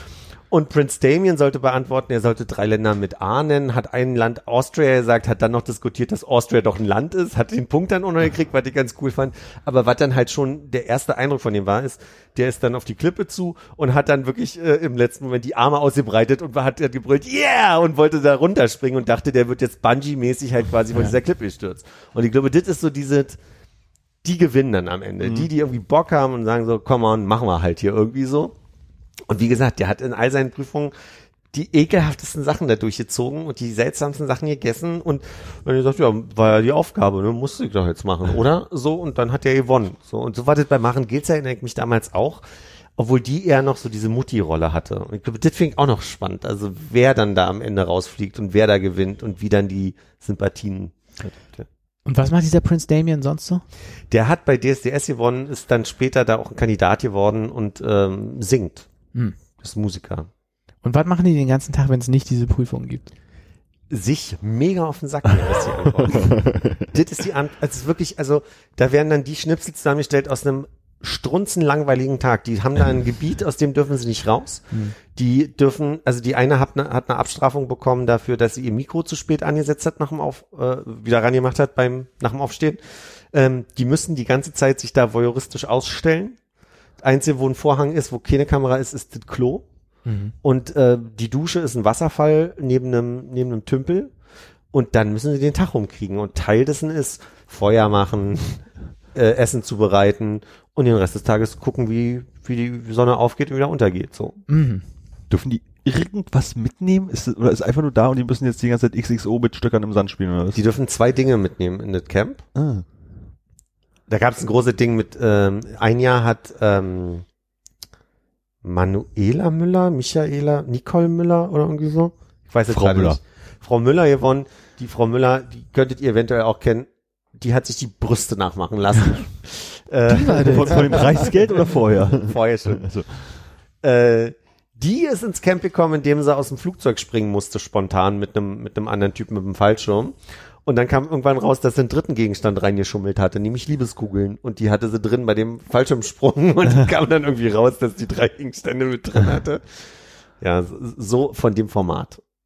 Und Prince Damien sollte beantworten, er sollte drei Länder mit A nennen, hat ein Land Austria gesagt, hat dann noch diskutiert, dass Austria doch ein Land ist, hat den Punkt dann auch noch gekriegt, was ich ganz cool fand. Aber was dann halt schon der erste Eindruck von ihm war, ist, der ist dann auf die Klippe zu und hat dann wirklich äh, im letzten Moment die Arme ausgebreitet und hat hat gebrüllt, yeah, und wollte da runterspringen und dachte, der wird jetzt Bungee-mäßig halt quasi von dieser Klippe gestürzt. Und ich glaube, das ist so diese, die gewinnen dann am Ende. Die, die irgendwie Bock haben und sagen so, come on, machen wir halt hier irgendwie so. Und wie gesagt, der hat in all seinen Prüfungen die ekelhaftesten Sachen da durchgezogen und die seltsamsten Sachen gegessen und dann gesagt, ja, war ja die Aufgabe, ne, musste ich doch jetzt machen, oder? So, und dann hat er gewonnen. So, und so war das bei Maren Gilzer, erinnere ich mich damals auch, obwohl die eher noch so diese Mutti-Rolle hatte. Und ich glaube, das finde ich auch noch spannend. Also wer dann da am Ende rausfliegt und wer da gewinnt und wie dann die Sympathien. Und was macht dieser Prince Damien sonst so? Der hat bei DSDS gewonnen, ist dann später da auch ein Kandidat geworden und ähm, singt. Hm. Ist Musiker. Und was machen die den ganzen Tag, wenn es nicht diese Prüfung gibt? sich mega auf den Sack gehen, ist die Antwort. das ist die Antwort. Also wirklich, also da werden dann die Schnipsel zusammengestellt aus einem strunzenlangweiligen Tag. Die haben da ein Gebiet, aus dem dürfen sie nicht raus. Die dürfen, also die eine hat eine, hat eine Abstrafung bekommen dafür, dass sie ihr Mikro zu spät angesetzt hat, nach dem Auf, äh, wieder rangemacht hat beim, nach dem Aufstehen. Ähm, die müssen die ganze Zeit sich da voyeuristisch ausstellen. Einzige, wo ein Vorhang ist, wo keine Kamera ist, ist das Klo. Und äh, die Dusche ist ein Wasserfall neben einem, neben einem Tümpel. Und dann müssen sie den Tag rumkriegen. Und Teil dessen ist Feuer machen, äh, Essen zubereiten und den Rest des Tages gucken, wie, wie die Sonne aufgeht und wieder untergeht. So. Mhm. Dürfen die irgendwas mitnehmen? Ist, es- oder ist einfach nur da und die müssen jetzt die ganze Zeit XXO mit Stöckern im Sand spielen oder was? Die dürfen zwei Dinge mitnehmen in das Camp. ah. Da gab es ein großes Ding mit, ähm, ein Jahr hat ähm, Manuela Müller, Michaela, Nicole Müller oder irgendwie so. Ich weiß es Frau Müller. nicht. Frau Müller gewonnen. Die Frau Müller, die könntet ihr eventuell auch kennen. Die hat sich die Brüste nachmachen lassen. äh, Von, von dem Preisgeld oder vorher? vorher schon. Also, Äh, die ist ins Camp gekommen, indem sie aus dem Flugzeug springen musste, spontan mit einem mit einem anderen Typen mit einem Fallschirm. Und dann kam irgendwann raus, dass sie einen dritten Gegenstand reingeschummelt hatte, nämlich Liebeskugeln. Und die hatte sie drin bei dem Fallschirmsprung und kam dann irgendwie raus, dass die drei Gegenstände mit drin hatte. Ja, so- so von dem Format.